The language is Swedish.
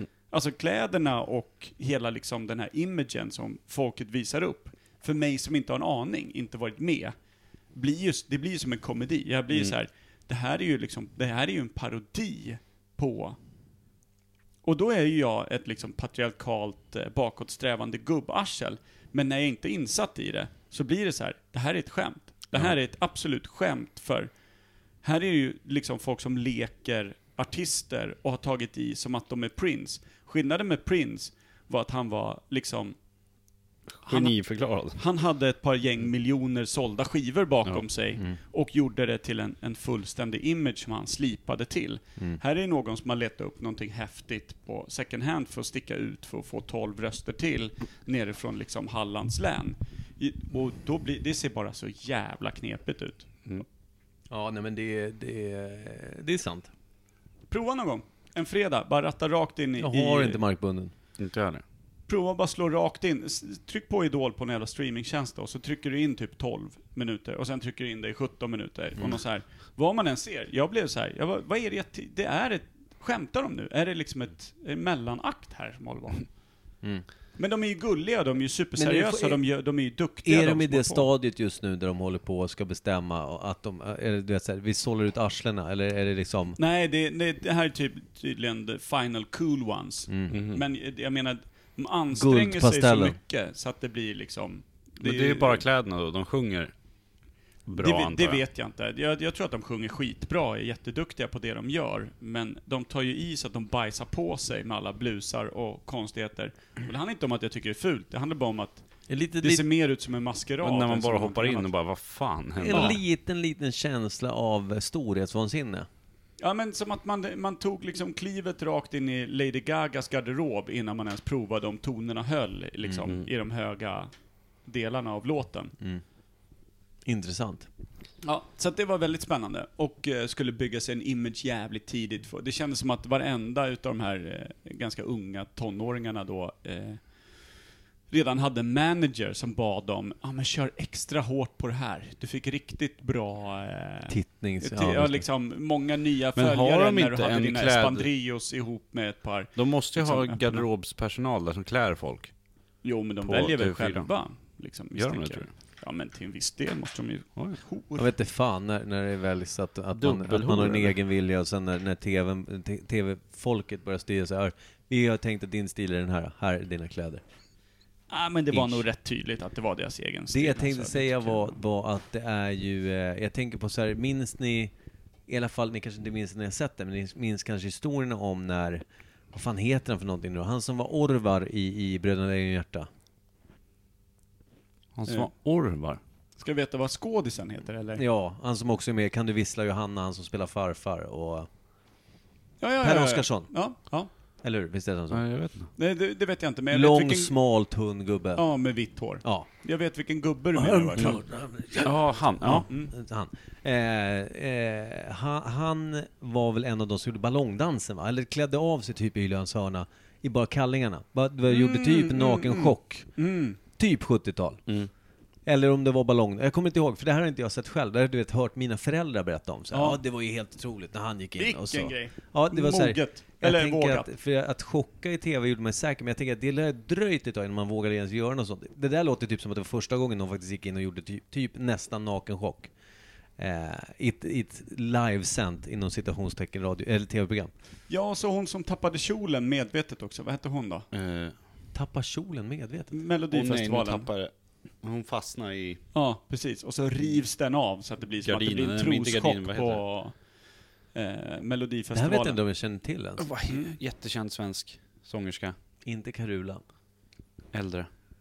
Alltså kläderna och hela liksom den här imagen som folket visar upp, för mig som inte har en aning, inte varit med, blir just, det blir ju som en komedi. Jag blir ju så här, det här är ju liksom, det här är ju en parodi på... Och då är ju jag ett liksom patriarkalt, eh, bakåtsträvande gubbarsel. Men när jag inte är insatt i det, så blir det så här, det här är ett skämt. Det här är ett absolut skämt för, här är det ju liksom folk som leker artister och har tagit i som att de är Prince. Skillnaden med Prince var att han var liksom, Han- Geniförklarad. han hade ett par gäng miljoner sålda skivor bakom Ja. sig Mm. och gjorde det till en, en fullständig image som han slipade till. Mm. Här är någon som har letat upp någonting häftigt på second hand för att sticka ut för att få 12 röster till nerifrån liksom Hallands län. I, och då blir, det ser bara så jävla knepigt ut. Ja, nej men det, det, det är sant. Prova någon gång. En fredag, bara ratta rakt in i... Jag har i, inte markbunden. Inte jag heller. Prova bara slå rakt in. S- Tryck på Idol på en jävla streamingtjänst då, så trycker du in typ 12 minuter och sen trycker du in det i 17 minuter. Mm. Och någon så här, vad man än ser. Jag blev så här, jag bara, vad är det jag ti- Det är ett... Skämtar de nu? Är det liksom ett, en mellanakt här som håller på? Mm. Mm. Men de är ju gulliga, de är ju superseriösa, Men är- de, gör, de är ju duktiga. Är de i som är det på. stadiet just nu där de håller på och ska bestämma och att de, är det, du vet, så här, vi sållar ut arslena eller är det liksom, Nej, det, det, det här är typ, tydligen the final cool ones. Mm. Mm. Men jag menar, de anstränger sig så Guldpastellen. mycket så att det blir liksom... Men det är ju bara kläderna då, de sjunger bra det, ve- antar det jag. vet jag inte. Jag, jag tror att de sjunger skitbra, är jätteduktiga på det de gör. Men de tar ju i så att de bajsar på sig med alla blusar och konstigheter. Och det handlar inte om att jag tycker det är fult, det handlar bara om att en liten, det ser mer ut som en maskerad. Men när man än som bara något hoppar in annat. och bara, vad fan hände? en liten, liten känsla av storhetsvansinne? Ja men som att man, man tog liksom klivet rakt in i Lady Gagas garderob innan man ens provade om tonerna höll liksom, Mm-hmm. i de höga delarna av låten. Intressant. Ja, så att det var väldigt spännande och eh, skulle bygga sig en image jävligt tidigt. För- Det kändes som att varenda utav de här eh, ganska unga tonåringarna då eh, redan hade en manager som bad dem, ja ah, men kör extra hårt på det här. Du fick riktigt bra... Eh, Tittnings... ti- ja, just det. liksom många nya Men har följare de när du inte hade en dina kläd- Espandrios ihop med ett par. De måste ju ha Liksom, öppna. garderobspersonal där som klär folk. Jo, men de På väljer väl TV4. själva. Liksom, Gör de det, misstänker jag. tror du? Ja, men till en viss del måste de ju... Jag vet inte fan när, när det väljs att, att, man, att man Dubbelhora, har en eller? egen vilja och sen när, när TV-folket TV -folket börjar styra så här. Vi har tänkt att din stil är den här, här är dina kläder. Ja, men det var Ish. nog rätt tydligt att det var deras egen Det stil, jag tänkte alltså. säga var, var att det är ju, eh, jag tänker på så här, minns ni, i alla fall, ni kanske inte minns när jag sett det, men ni minns kanske historierna om när, vad fan heter han för någonting nu Han som var Orvar i, i Bröderna Lejonhjärta. Han som Eh. var Orvar. Ska vi veta vad skådisen heter eller? Ja, han som också är med i Kan du vissla Johanna, han som spelar farfar och, ja, ja, Per ja. Oscarsson. Ja, ja. eller hur? Visst är han så? Nej, jag vet inte. Nej, det, det vet jag inte, men jag Lång, vet vilken... smal, tunn gubbe. Ja, med vitt hår. ja. Jag vet vilken gubbe du menar i varje Mm. fall. Ja, han. Ja. Han. Eh, eh, han, han var väl en av de som gjorde ballongdansen va? Eller klädde av sig typ i Hyllans hörna i bara kallingarna. Bara, mm, gjorde typ naken chock. Mm. Typ 70-tal. Eller om det var ballong. Jag kommer inte ihåg, för det här har inte jag sett själv. Det har jag, du vet, hört mina föräldrar berätta om. Så här, ja. Ja. det var ju helt otroligt när han gick in. Vilken och så. grej. alltså. Ja, det var så här, Moget. jag Eller tänker vågat. Att, för att chocka i TV gjorde mig säker, men jag tänker att det lär dröjt ett tag innan man vågade ens göra något sånt. Det där låter typ som att det var första gången någon faktiskt gick in och gjorde typ, typ nästan naken chock. Eh, I ett- i ett livesänt, inom citationstecken, radio, eller TV-program. Ja, och så hon som tappade kjolen medvetet också. Vad hette hon då? Eh, tappar kjolen medvetet. Åh nej, nu Melodifestivalen. tappar det. Hon fastnar i... ja, precis. Och så rivs den av så att det blir som Gardinen, att men det blir en inte troschock gardinen, vad heter på eh, Det här Melodifestivalen. vet jag inte om jag känner till ens. Mm. Jättekänd svensk sångerska. Inte Karula. Äldre.